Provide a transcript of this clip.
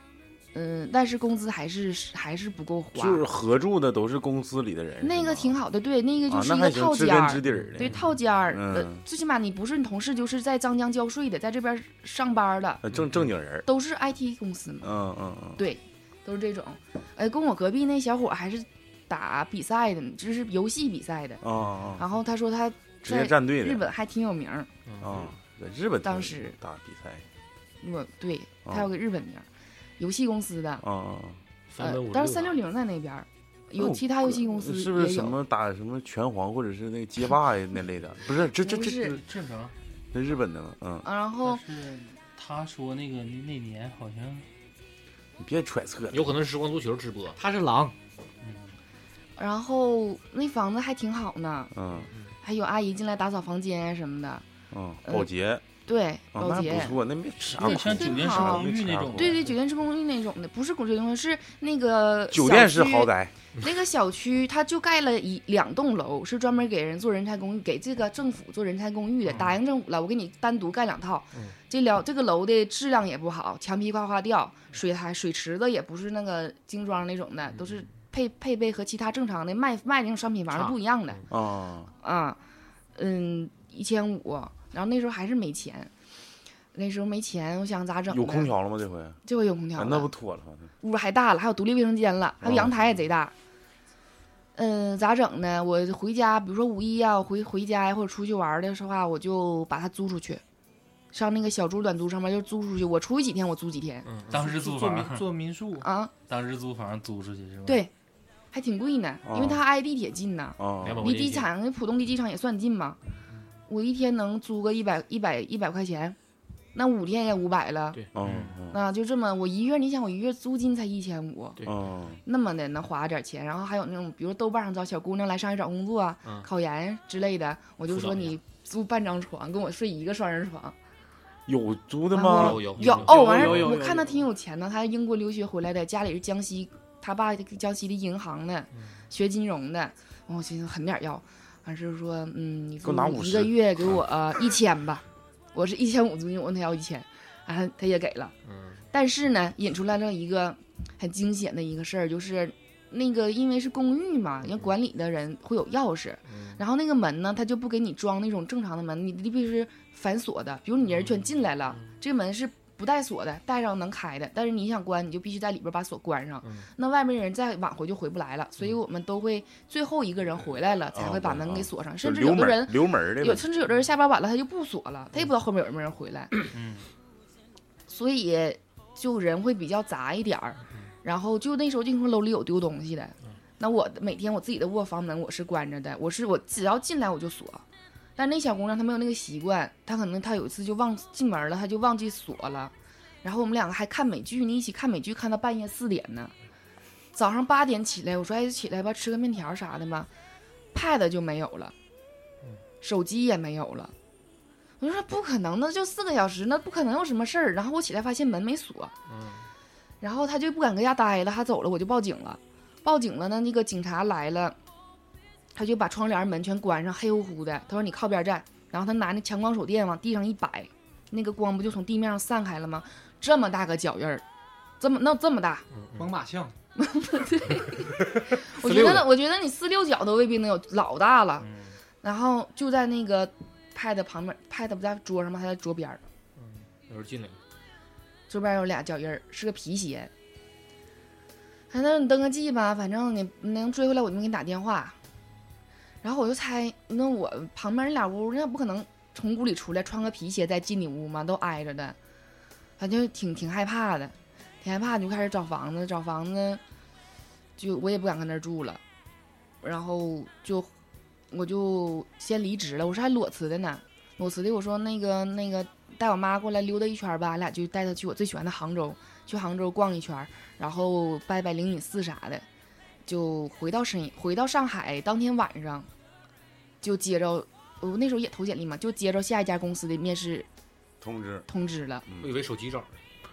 嗯，但是工资还是还是不够花，就是合住的都是公司里的人。那个挺好，好的，对，那个就啊，是那一还个行，套知间根儿，知底儿的。对，套间儿，呃嗯，最起码你不是你同事，就是在张江交税的，在这边上班的，呃正正经人儿。都是 IT 公司嘛，嗯嗯嗯，对，都是这种。哎，跟我隔壁那小伙还是打比赛的，就是游戏比赛的。啊啊，然后他说他职业在战队的。日本还挺有名儿，嗯哦啊，在日本当挺时打比赛我对哦他有个日本名儿，游戏公司的，啊啊，啊三呃本五，但是三六零在那边儿，有哦其他游戏公司是不是也什有么打什么拳皇或者是那个街霸呀那类的？不是，这这不这是这正啊常。这日本的吗？嗯，啊然后但是他说那个那那年好像，你别揣测了。有可能是时光足球直播，他是狼，嗯，然后那房子还挺好呢，嗯还有阿姨进来打扫房间什么的，嗯，呃保洁对，啊，保那洁。不错，那没啥有点像酒店式公没寓那查种过，对对，酒店式公寓那种的，不是古镇是那个酒店式小区豪。宅。那个小区它就盖了一两栋楼，是专门给人做人才公寓，给这个政府做人才公寓嗯的。打赢政府了，我给你单独盖两套。这两这个楼的质量也不好，墙皮哗哗掉，水还水池子也不是那个精装那种的，都嗯是配配备和其他正常的卖卖那种商品房是差不一样的。啊，啊，嗯，一千五，然后那时候还是没钱，那时候没钱，我想咋整？有空，调了吗？这回啊这回有空调了，那不妥了吗？屋还大了，还有独立卫生间了，还有哦阳台也贼大。嗯，咋整呢？我回家，比如说五一啊，我回回家呀，或者出去玩儿的时候啊，我就把它租出去，上那个小猪短租上面就租出去。我出去几天，我租几天嗯，当时租做民房，做民宿，啊，当时租房租出去是吧？对还挺贵呢，因为它挨地铁近呢，啊哦两百块离钱一机天，场、浦东离机场也算近嘛。嗯我一天能租个一百、一百、一百块钱，那五天也五百了对，啊嗯那就这么，我一月，你想我一月租金才一千五，对啊那么的能花点钱，然后还有那种，比如豆瓣上找小姑娘来上海找工作啊、嗯考研之类的，我就辅导说一下你租半张床，跟我睡一个双人床。有租的然吗？后有有有有哦，有完事有儿有我有看他挺有钱的，他英国留学回来的，家里是江西，他爸江西的银行的，嗯学金融的。然后我寻思狠点儿要，完事儿说，嗯，你给我拿租一50个月给我一千吧，我是一千五租金，我问他要一千，啊，他也给了。嗯，但是呢，引出来了一个很惊险的一个事儿，就是那个因为是公寓嘛，人家管理的人会有钥匙，嗯然后那个门呢，他就不给你装那种正常的门，你必须是反锁的。比如你人全进来了，这个门是不带锁的，带上能开的，但是你想关，你就必须在里边把锁关上。嗯那外面人再晚回就回不来了，所以我们都会最后一个人回来了才会把门给锁上，甚至留有门的儿人留门儿的呗有，甚至有的人下班晚了，他就不锁了，他也不知道后面有没有人回来。嗯 所以就人会比较杂一点儿。然后就那时候就听说楼里有丢东西的，那我的每天我自己的卧房门我是关着的，我是我只要进来我就锁。但那小姑娘她没有那个习惯，她可能她有一次就忘进门了，她就忘记锁了。然后我们两个还看美剧，你一起看美剧看到半夜四点呢。早上八点起来，我说哎起来吧，吃个面条啥的嘛，pad 就没有了，手机也没有了。我就说不可能，那就四个小时，那不可能有什么事儿。然后我起来发现门没锁，嗯，然后他就不敢搁家待了，他走了，我就报警了。报警了呢，那个警察来了，他就把窗帘门全关上，黑乎乎的。他说你靠边站，然后他拿那强光手电往地上一摆，那个光不就从地面上散开了吗？这么大个脚印儿，这么那这么大，嗯猛犸象，我觉得我觉得你四六角都未必能有，老大了。嗯然后就在那个 pad 旁边，pad 不在桌上吗？他在桌边儿。有人进来了，桌边有俩脚印儿，是个皮鞋。哎，那你登个记吧，反正你能追回来，我就给你打电话。然后我就猜，那我旁边那俩屋，那不可能从屋里出来穿个皮鞋再进你屋嘛，都挨着的，反正挺挺害怕的，挺害怕，就开始找房子，找房子，就我也不敢跟那儿住了，然后就我就先离职了，我是还裸辞的呢，裸辞的，我说那个那个带我妈过来溜达一圈儿吧，俺俩就带她去我最喜欢的杭州，去杭州逛一圈儿，然后拜拜灵隐寺啥的，就回到沈回到上海。当天晚上就接着我那时候也投简历嘛，就接着下一家公司的面试通知通知了，嗯我以为手机找的，